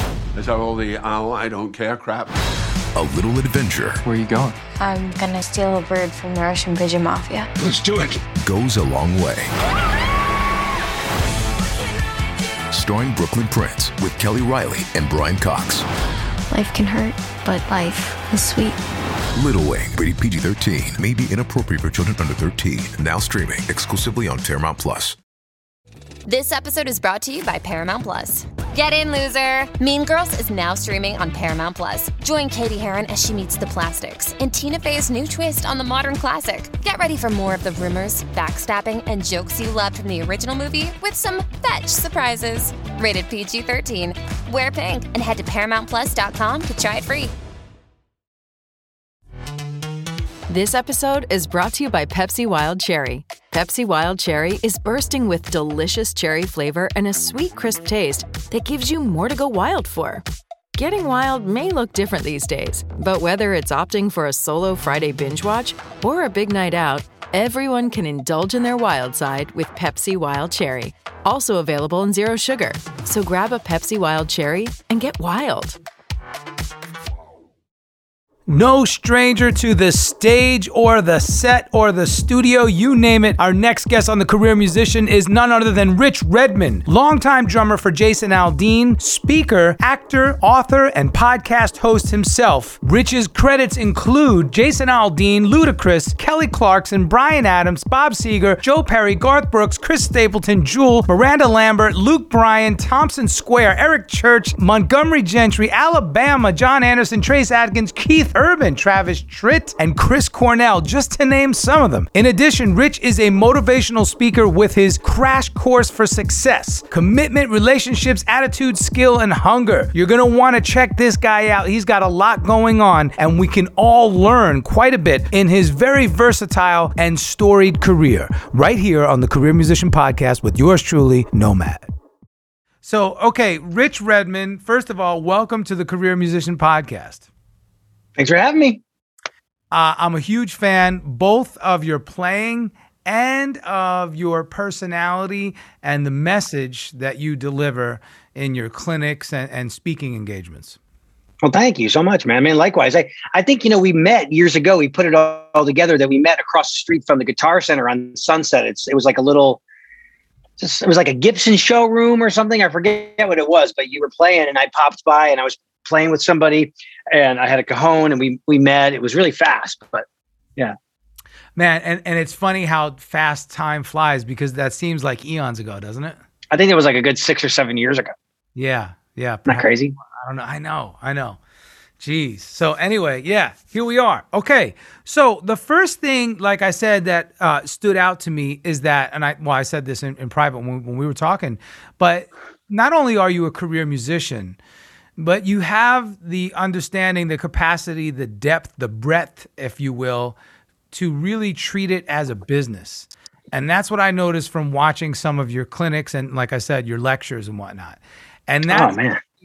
Is that all the oh, I don't care crap? A little adventure Where are you going? I'm gonna steal a bird from the Russian pigeon mafia. Let's do it. goes a long way. Starring Brooklynn Prince with Kelly Reilly and Brian Cox. Life can hurt, but life is sweet. Little Wing, rated PG 13, may be inappropriate for children under 13. Now streaming exclusively on Paramount Plus. This episode is brought to you by Paramount Plus. Get in, loser! Mean Girls is now streaming on Paramount Plus. Join Cady Heron as she meets the plastics in Tina Fey's new twist on the modern classic. Get ready for more of the rumors, backstabbing, and jokes you loved from the original movie with some fetch surprises. Rated PG 13. Wear pink and head to ParamountPlus.com to try it free. This episode is brought to you by Pepsi Wild Cherry. Pepsi Wild Cherry is bursting with delicious cherry flavor and a sweet, crisp taste that gives you more to go wild for. Getting wild may look different these days, but whether it's opting for a solo Friday binge watch or a big night out, everyone can indulge in their wild side with Pepsi Wild Cherry. Also available in Zero Sugar. So grab a Pepsi Wild Cherry and get wild. No stranger to the stage or the set or the studio, you name it. Our next guest on the Career Musician is none other than Rich Redmond, longtime drummer for Jason Aldean, speaker, actor, author, and podcast host himself. Rich's credits include Jason Aldean, Ludacris, Kelly Clarkson, Bryan Adams, Bob Seger, Joe Perry, Garth Brooks, Chris Stapleton, Jewel, Miranda Lambert, Luke Bryan, Thompson Square, Eric Church, Montgomery Gentry, Alabama, John Anderson, Trace Adkins, Keith Urban, Travis Tritt, and Chris Cornell, just to name some of them. In addition, Rich is a motivational speaker with his Crash Course for Success Commitment, Relationships, Attitude, Skill, and Hunger. You're want to check this guy out. He's got a lot going on, and we can all learn quite a bit in his very versatile and storied career, right here on the Career Musician Podcast with yours truly, Nomad. So, okay, Rich Redmond, first of all, welcome to the Career Musician Podcast. Thanks for having me. Uh, I'm a huge fan both of your playing and of your personality and the message that you deliver in your clinics and, and speaking engagements. Well, thank you so much, man. I mean, likewise. I, I think, you know, we met years ago. We put it all, all together that we met across the street from the Guitar Center on Sunset. It's it was like a little just it was like a Gibson showroom or something. I forget what it was, but you were playing and I popped by and I was playing with somebody and I had a cajon and we we met. It was really fast, but yeah. Man, and, and it's funny how fast time flies because that seems like eons ago, doesn't it? I think it was like a good six or seven years ago. Yeah, yeah. Not crazy. I don't know. I know. I know. Jeez. So anyway, yeah, here we are. Okay. So the first thing, like I said, that uh, stood out to me is that, and I well, I said this in, in private when, when we were talking, but not only are you a career musician, but you have the understanding, the capacity, the depth, the breadth, if you will, to really treat it as a business. And that's what I noticed from watching some of your clinics and, like I said, your lectures and whatnot. And oh, that's, Oh